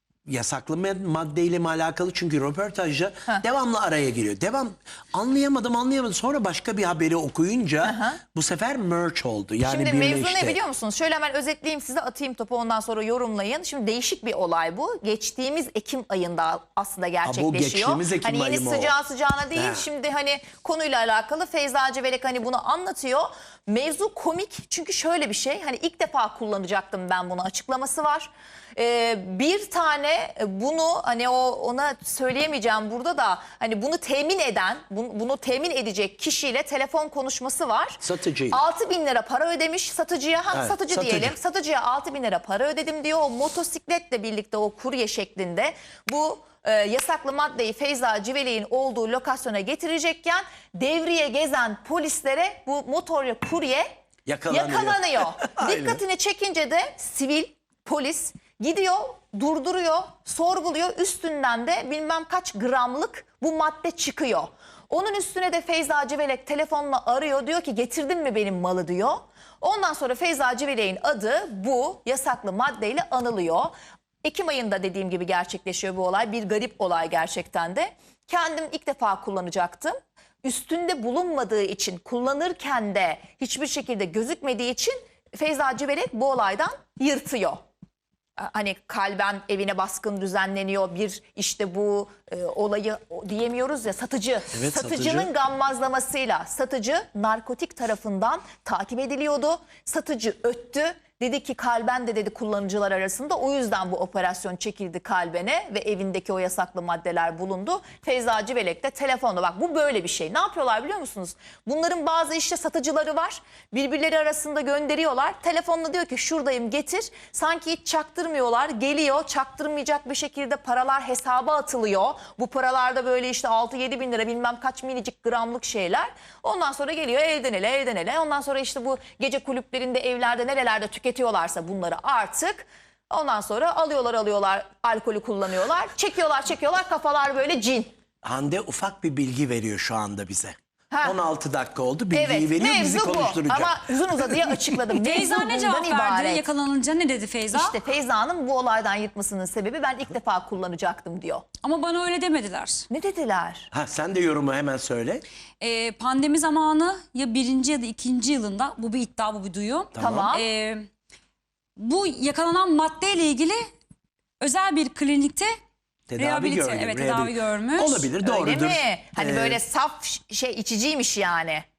yasaklı mad- maddeyle mi alakalı? Çünkü röportajda devamlı araya giriyor. Devam anlayamadım anlayamadım. Sonra başka bir haberi okuyunca bu sefer merch oldu. Yani Şimdi mevzu ne biliyor musunuz? Şöyle hemen özetleyeyim size atayım topu ondan sonra yorumlayın. Şimdi değişik bir olay bu. Geçtiğimiz Ekim ayında aslında gerçekleşiyor. geçtiğimiz Ekim hani ayı yeni o? sıcağı sıcağına değil. He. Şimdi hani konuyla alakalı Feyza Civelek hani bunu anlatıyor. Mevzu komik çünkü şöyle bir şey. Hani ilk defa kullanacaktım ben bunu açıklaması var. Ee, bir tane bunu hani o ona söyleyemeyeceğim burada da hani bunu temin eden bunu, bunu temin edecek kişiyle telefon konuşması var. Satıcı. 6 bin lira para ödemiş satıcıya. Ha, Evet, satıcı, satıcı. diyelim. Satıcıya 6 bin lira para ödedim diyor. O motosikletle birlikte o kurye şeklinde bu e, yasaklı maddeyi Feyza Civelek'in olduğu lokasyona getirecekken devriye gezen polislere bu motorya kurye Yakalanıyor. yakalanıyor. Aynen. Dikkatini çekince de sivil polis gidiyor durduruyor sorguluyor üstünden de bilmem kaç gramlık bu madde çıkıyor. Onun üstüne de Feyza Civelek telefonla arıyor diyor ki getirdin mi benim malı diyor. Ondan sonra Feyza Civelek'in adı bu yasaklı maddeyle anılıyor. Ekim ayında dediğim gibi gerçekleşiyor bu olay bir garip olay gerçekten de. Kendim ilk defa kullanacaktım. Üstünde bulunmadığı için kullanırken de hiçbir şekilde gözükmediği için Feyza Civelek bu olaydan yırtıyor. Hani kalben evine baskın düzenleniyor. Bir işte bu e, olayı diyemiyoruz ya satıcı. Evet, Satıcının satıcı. gammazlamasıyla satıcı narkotik tarafından takip ediliyordu. Satıcı öttü. Dedi ki kalben de dedi kullanıcılar arasında o yüzden bu operasyon çekildi kalbene ve evindeki o yasaklı maddeler bulundu. Feyza Civelek de telefonda bak bu böyle bir şey. Ne yapıyorlar biliyor musunuz? Bunların bazı işte satıcıları var. Birbirleri arasında gönderiyorlar. Telefonla diyor ki şuradayım getir. Sanki hiç çaktırmıyorlar. Geliyor çaktırmayacak bir şekilde paralar hesaba atılıyor. Bu paralarda böyle işte 6-7 bin lira bilmem kaç minicik gramlık şeyler. Ondan sonra geliyor elden ele elden ele. Ondan sonra işte bu gece kulüplerinde evlerde nerelerde tüketiyorlarsa bunları artık ondan sonra alıyorlar alıyorlar alkolü kullanıyorlar. Çekiyorlar çekiyorlar kafalar böyle cin. Hande ufak bir bilgi veriyor şu anda bize. Ha. 16 dakika oldu bilgiyi Evet veriyor bizi bu konuşturacak. ama uzun uzadıya açıkladım. Feyza ne cevap verdi? ibaret. Yakalanınca ne dedi Feyza? İşte Feyza'nın bu olaydan yırtmasının sebebi ben ilk defa kullanacaktım diyor. Ama bana öyle demediler. Ne dediler? Ha, sen de yorumu hemen söyle. Ee, pandemi zamanı ya birinci ya da ikinci yılında bu bir iddia bu bir duyu. Tamam. Ee, bu yakalanan maddeyle ilgili özel bir klinikte Tedavi Rehabilite, görmüş. evet, tedavi görmüş. Olabilir doğrudur. Öyle mi? Hani Ee, böyle saf ş- şey içiciymiş yani.